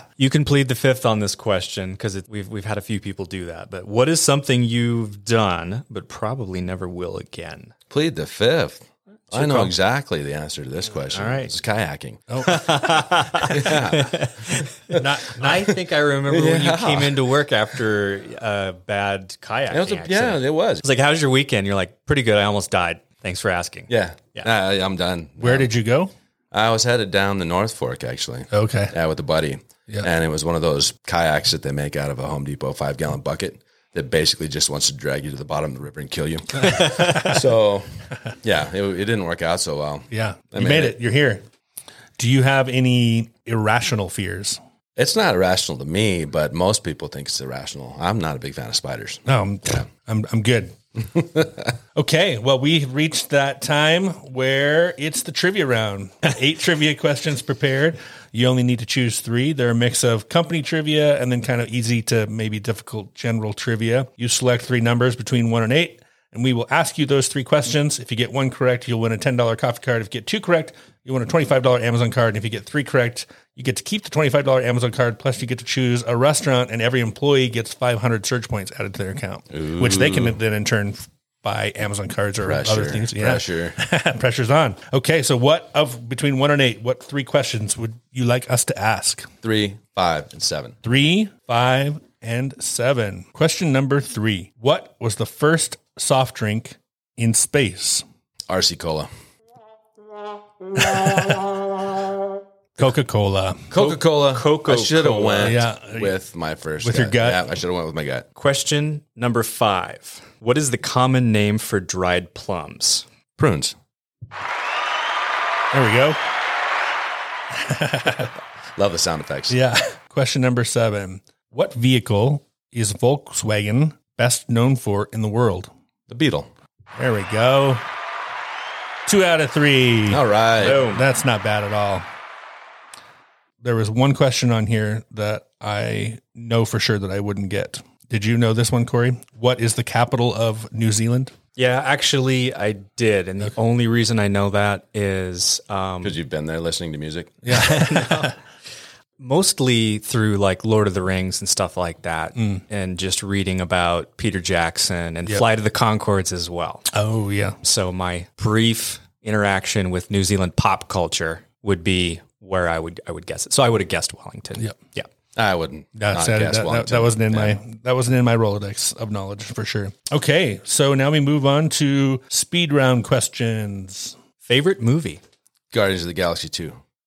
You can plead the fifth on this question because we've we've had a few people do that. But what is something you've done but probably never will again? Plead the fifth. I know exactly the answer to this question. All right. It's kayaking. Not, I think I remember when you came into work after a bad kayak. It was a- yeah, it was. It's like, how's your weekend? You're like, pretty good. I almost died. Thanks for asking. Yeah. I, am done. Where did you go? I was headed down the North Fork, actually. Okay. Yeah, with a buddy. Yeah. And it was one of those kayaks that they make out of a Home Depot five gallon bucket that basically just wants to drag you to the bottom of the river and kill you. so, yeah, it, it didn't work out so well. Yeah. I you made, made it. You're here. Do you have any irrational fears? It's not irrational to me, but most people think it's irrational. I'm not a big fan of spiders. No, I'm, I'm, I'm good. okay. Well, we reached that time where it's the trivia round. Eight trivia questions prepared. You only need to choose three. They're a mix of company trivia and then kind of easy to maybe difficult general trivia. You select three numbers between one and eight, and we will ask you those three questions. If you get one correct, you'll win a $10 coffee card. If you get two correct, you win a $25 Amazon card. And if you get three correct, you get to keep the $25 Amazon card. Plus, you get to choose a restaurant, and every employee gets 500 search points added to their account, which they can then in turn buy Amazon cards or other Pressure, things. pressure. Pressure's on. Okay, so what of between one and eight, what three questions would you like us to ask? Three, five, and seven. Three, five, and seven. Question number three What was the first soft drink in space? RC Cola. Coca Cola. Coca Cola. I should have went Yeah. with my first. With your gut. Yeah, I should have went with my gut. Question number five What is the common name for dried plums? Prunes. There we go. Love the sound effects. Yeah. Question number seven What vehicle is Volkswagen best known for in the world? The Beetle. There we go. Two out of three. All right. That's not bad at all. There was one question on here that I know for sure that I wouldn't get. Did you know this one, Corey? What is the capital of New Zealand? Yeah, actually, I did. And the only reason I know that is um, Because you've been there listening to music. mostly through like Lord of the Rings and stuff like that, and just reading about Peter Jackson and Flight of the Concords as well. Oh, yeah. So, my brief interaction with New Zealand pop culture would be where I would I would guess it. So, I would have guessed Wellington. Yep. Yeah. I wouldn't. That's that, that, that, that wasn't in my that wasn't in my Rolodex of knowledge for sure. Okay, so now we move on to speed round questions. Favorite movie? Guardians of the Galaxy 2.